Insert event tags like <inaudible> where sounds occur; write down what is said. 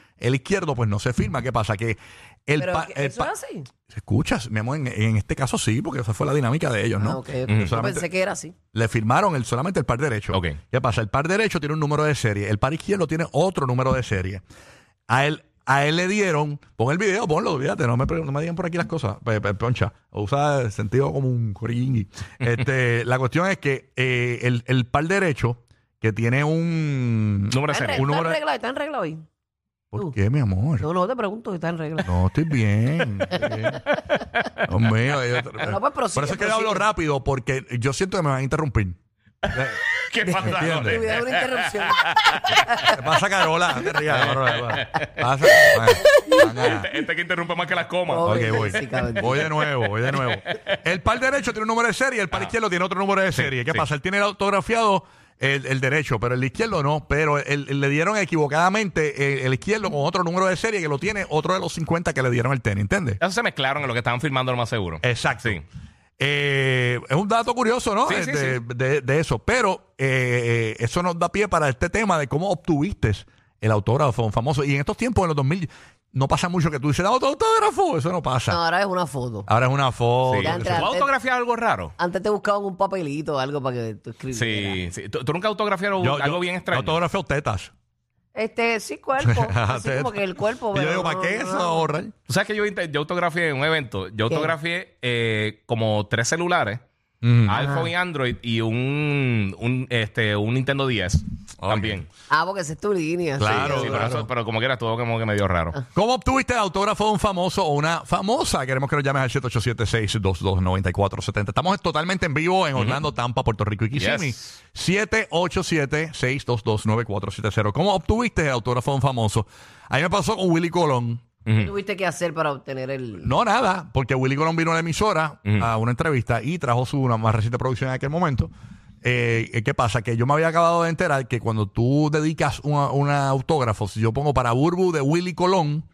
el izquierdo, pues no se firma. ¿Qué pasa? Que el Pero par... ¿qué- el ¿eso par- es así? ¿Se escuchas? Mi amor, en, en este caso sí, porque esa fue la dinámica de ellos, ¿no? Ah, ok, ok. Mm. Yo Solamente- pensé que era así. le firmaron el, solamente el par derecho. Ok. ¿Qué pasa? El par derecho tiene un número de serie. El par izquierdo tiene otro número de serie. A él, a él le dieron. Pon el video, ponlo, olvídate. No me, pre- no me digan por aquí las cosas. pe- pe- Poncha. Usa el sentido como un <laughs> corillingui. Este, la cuestión es que eh, el, el par derecho, que tiene un. Número ¿Está en, cero. re- uno está en ahora- regla, está en regla hoy. ¿Por qué, mi amor? No, no te pregunto, está en <laughs> regla. No, estoy <laughs> bien. estoy bien. Dios mío. yo- eh, No, pues prosigue, por eso es que yo prosigue. hablo rápido, porque yo siento que me van a interrumpir. <laughs> ¿Qué pasa? ¿Entiendes? Jorge? Tuvieron una <laughs> interrupción. Te pasa Carola, no te rías, Carola. Pasa. <laughs> Bueno, van a- Este, este que interrumpe más que las comas. Oh. Ok, Pobre voy. Jessica, bendito. Voy de nuevo, voy de nuevo. El par derecho tiene un número de serie, el par izquierdo tiene otro número de serie. ¿Qué Ah. sí. pasa? Él tiene el autografiado el, el derecho, pero el izquierdo no. Pero el- el- le dieron equivocadamente el, el izquierdo con otro número de serie que lo tiene otro de los 50 que le dieron el tenis, ¿entiendes? Eso se mezclaron en lo que estaban filmando, lo más seguro. Exacto. Sí. Eh, es un dato curioso, ¿no? Sí, Eh, sí, de, sí. de- de eso. Pero eh, eh, eso nos da pie para este tema de cómo obtuviste el autógrafo famoso. Y en estos tiempos, en los 2000, no pasa mucho que tú dices, "Dame tu autógrafo. Eso no pasa. No, ahora es una foto. Ahora es una foto. Sí. Ya que ¿Tú entra- eh, Ah, se- has autografiado algo raro? Antes te buscaban un papelito o algo para que tú escribieras. Sí. sí. ¿Tú, tú nunca autografiaron Yo- algo yo- bien yo extraño? Autógrafo tetas. Este, sí, <laughs> cuerpo. Así como que el cuerpo. Y yo pero digo, ¿para no, qué no, eso no. ahorrar? ¿Tú sabes que yo, inte- yo autografié en un evento? Yo ¿Qué? autografié eh, como tres celulares, iPhone y Android, y un, un, este, un Nintendo 10 también. Ah, porque esa es tu línea. sí. Claro, Sí, pero, claro. eso- pero como que era todo como que medio raro. Ah. ¿Cómo obtuviste el autógrafo de un famoso o una famosa? Queremos que nos llames al 787-622-9470. Estamos totalmente en vivo en Orlando, Tampa, Puerto Rico y Kissimmee. Yes. 787-622-9470. ¿Cómo obtuviste el autógrafo de un famoso? A mí me pasó con Willy Colón. ¿Qué tuviste que hacer para obtener el. No, nada, porque Willy Colón vino a la emisora a una entrevista y trajo su una más reciente producción en aquel momento. Eh, eh, ¿Qué pasa? Que yo me había acabado de enterar que cuando tú dedicas una- un autógrafo, si yo pongo para Burbu de Willy Colón,